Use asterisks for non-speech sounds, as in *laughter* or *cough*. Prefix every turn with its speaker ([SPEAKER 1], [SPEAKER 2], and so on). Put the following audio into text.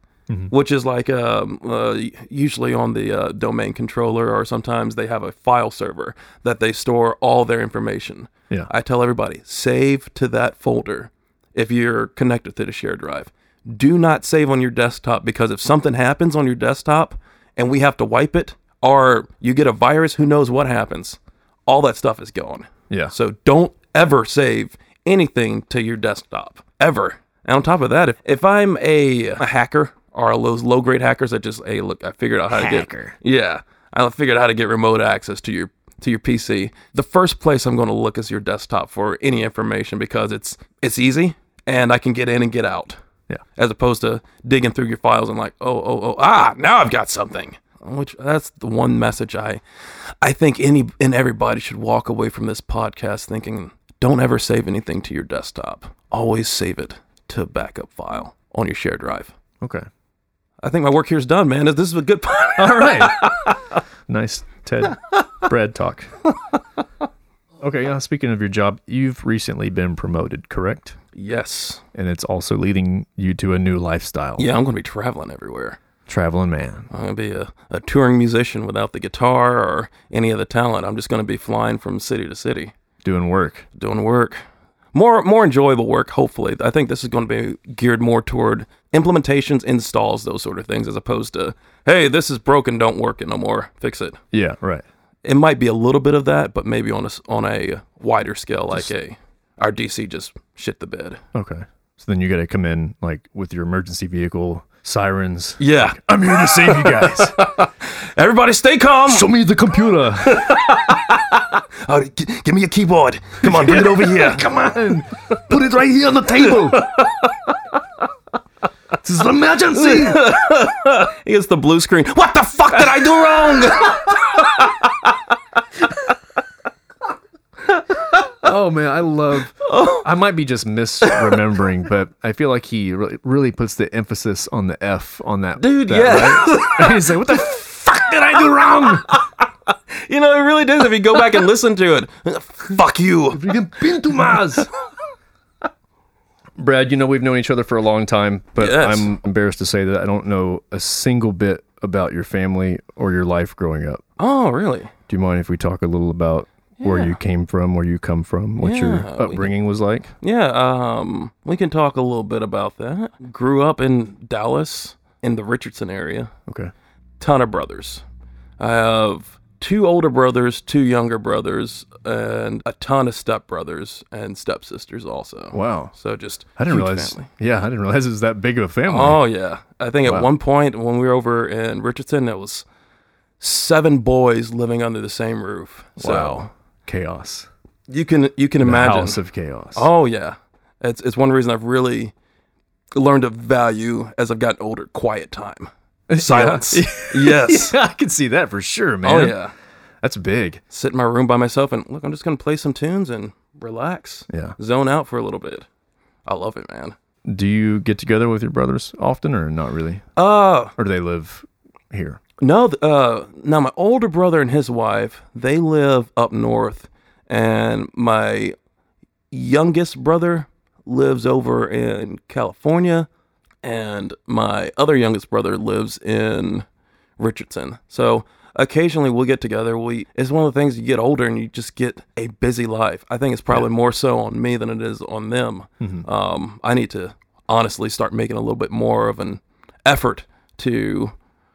[SPEAKER 1] which is like um, uh, usually on the uh, domain controller, or sometimes they have a file server that they store all their information.
[SPEAKER 2] Yeah.
[SPEAKER 1] I tell everybody save to that folder if you're connected to the shared drive. Do not save on your desktop because if something happens on your desktop and we have to wipe it, or you get a virus, who knows what happens? All that stuff is gone.
[SPEAKER 2] Yeah.
[SPEAKER 1] So don't ever save anything to your desktop ever. And on top of that, if, if I'm a, a hacker or those low grade hackers that just hey look, I figured out how
[SPEAKER 3] Hacker.
[SPEAKER 1] to get yeah, I figured out how to get remote access to your to your PC. The first place I'm going to look is your desktop for any information because it's it's easy and I can get in and get out.
[SPEAKER 2] Yeah.
[SPEAKER 1] As opposed to digging through your files and like, oh, oh, oh, ah, now I've got something. Which that's the one message I, I think any and everybody should walk away from this podcast thinking: don't ever save anything to your desktop. Always save it to a backup file on your shared drive.
[SPEAKER 2] Okay.
[SPEAKER 1] I think my work here's done, man. This is a good *laughs* podcast.
[SPEAKER 2] *laughs* All right. *laughs* nice Ted bread talk. Okay, yeah, speaking of your job, you've recently been promoted, correct?
[SPEAKER 1] yes.
[SPEAKER 2] And it's also leading you to a new lifestyle.
[SPEAKER 1] Yeah, I'm going to be traveling everywhere.
[SPEAKER 2] Traveling man.
[SPEAKER 1] I'm going to be a, a touring musician without the guitar or any of the talent. I'm just going to be flying from city to city.
[SPEAKER 2] Doing work.
[SPEAKER 1] doing work more more enjoyable work hopefully i think this is going to be geared more toward implementations installs those sort of things as opposed to hey this is broken don't work it no more fix it
[SPEAKER 2] Yeah, right.
[SPEAKER 1] it might be a little bit of that but maybe on a s- on a wider scale like a our dc just shit the bed
[SPEAKER 2] Okay. So then you gotta come in like with your emergency vehicle sirens.
[SPEAKER 1] yeah
[SPEAKER 2] I'm here to save you guys.
[SPEAKER 1] everybody stay calm
[SPEAKER 2] *laughs* Show me the computer.
[SPEAKER 1] Oh, g- give me a keyboard come on *laughs* bring it over here come on
[SPEAKER 2] Put it right here on the table. this is an emergency.
[SPEAKER 1] he gets the blue screen what the fuck did i do *laughs* wrong
[SPEAKER 2] Oh man, I love. I might be just misremembering, but I feel like he really, really puts the emphasis on the F on that.
[SPEAKER 1] Dude,
[SPEAKER 2] that,
[SPEAKER 1] yeah.
[SPEAKER 2] right? *laughs* He's like, "What the fuck did I do wrong?
[SPEAKER 1] you know it really does if you go back and listen to it fuck you
[SPEAKER 2] We didn't been to Mars." Brad, you know we've known each other for a long time, but
[SPEAKER 1] Yes.
[SPEAKER 2] I'm embarrassed to say that I don't know a single bit about your family or your life growing up.
[SPEAKER 1] oh really
[SPEAKER 2] Do you mind if we talk a little about where you came from, where you come from, what your
[SPEAKER 1] Yeah, we-
[SPEAKER 2] upbringing was like?
[SPEAKER 1] Yeah, um, we can talk a little bit about that. Grew up in Dallas in the Richardson area.
[SPEAKER 2] Okay.
[SPEAKER 1] Ton of brothers. I have two older brothers, two younger brothers, and a ton of stepbrothers and stepsisters also.
[SPEAKER 2] Wow.
[SPEAKER 1] So just
[SPEAKER 2] I didn't
[SPEAKER 1] huge
[SPEAKER 2] realize.
[SPEAKER 1] family.
[SPEAKER 2] Yeah, I didn't realize it was that big of a family.
[SPEAKER 1] Oh yeah. I think at one point when we were over in Richardson, it was seven boys living under the same roof. So
[SPEAKER 2] Wow. chaos.
[SPEAKER 1] you can you can
[SPEAKER 2] The
[SPEAKER 1] imagine
[SPEAKER 2] House of chaos. *laughs*
[SPEAKER 1] Oh yeah, it's it's one reason I've really learned to value as I've gotten older quiet time, silence.
[SPEAKER 2] *laughs*
[SPEAKER 1] yes.
[SPEAKER 2] Yeah, I can see that for sure, man.
[SPEAKER 1] *laughs* Oh yeah.
[SPEAKER 2] That's big.
[SPEAKER 1] Sit in my room by myself and look. I'm just gonna play some tunes and relax.
[SPEAKER 2] Yeah.
[SPEAKER 1] Zone out for a little bit. I love it, man.
[SPEAKER 2] Do you get together with your brothers often or not really?
[SPEAKER 1] Uh
[SPEAKER 2] Or do they live here?
[SPEAKER 1] no. th- Uh now my older brother and his wife they live up north, and my youngest brother lives over in California, and my other youngest brother lives in Richardson. So occasionally we'll get together. We it's one of the things you get older and you just get a busy life. I think it's probably more so on me than it is on them. Um, I need to honestly start making a little bit more of an effort to,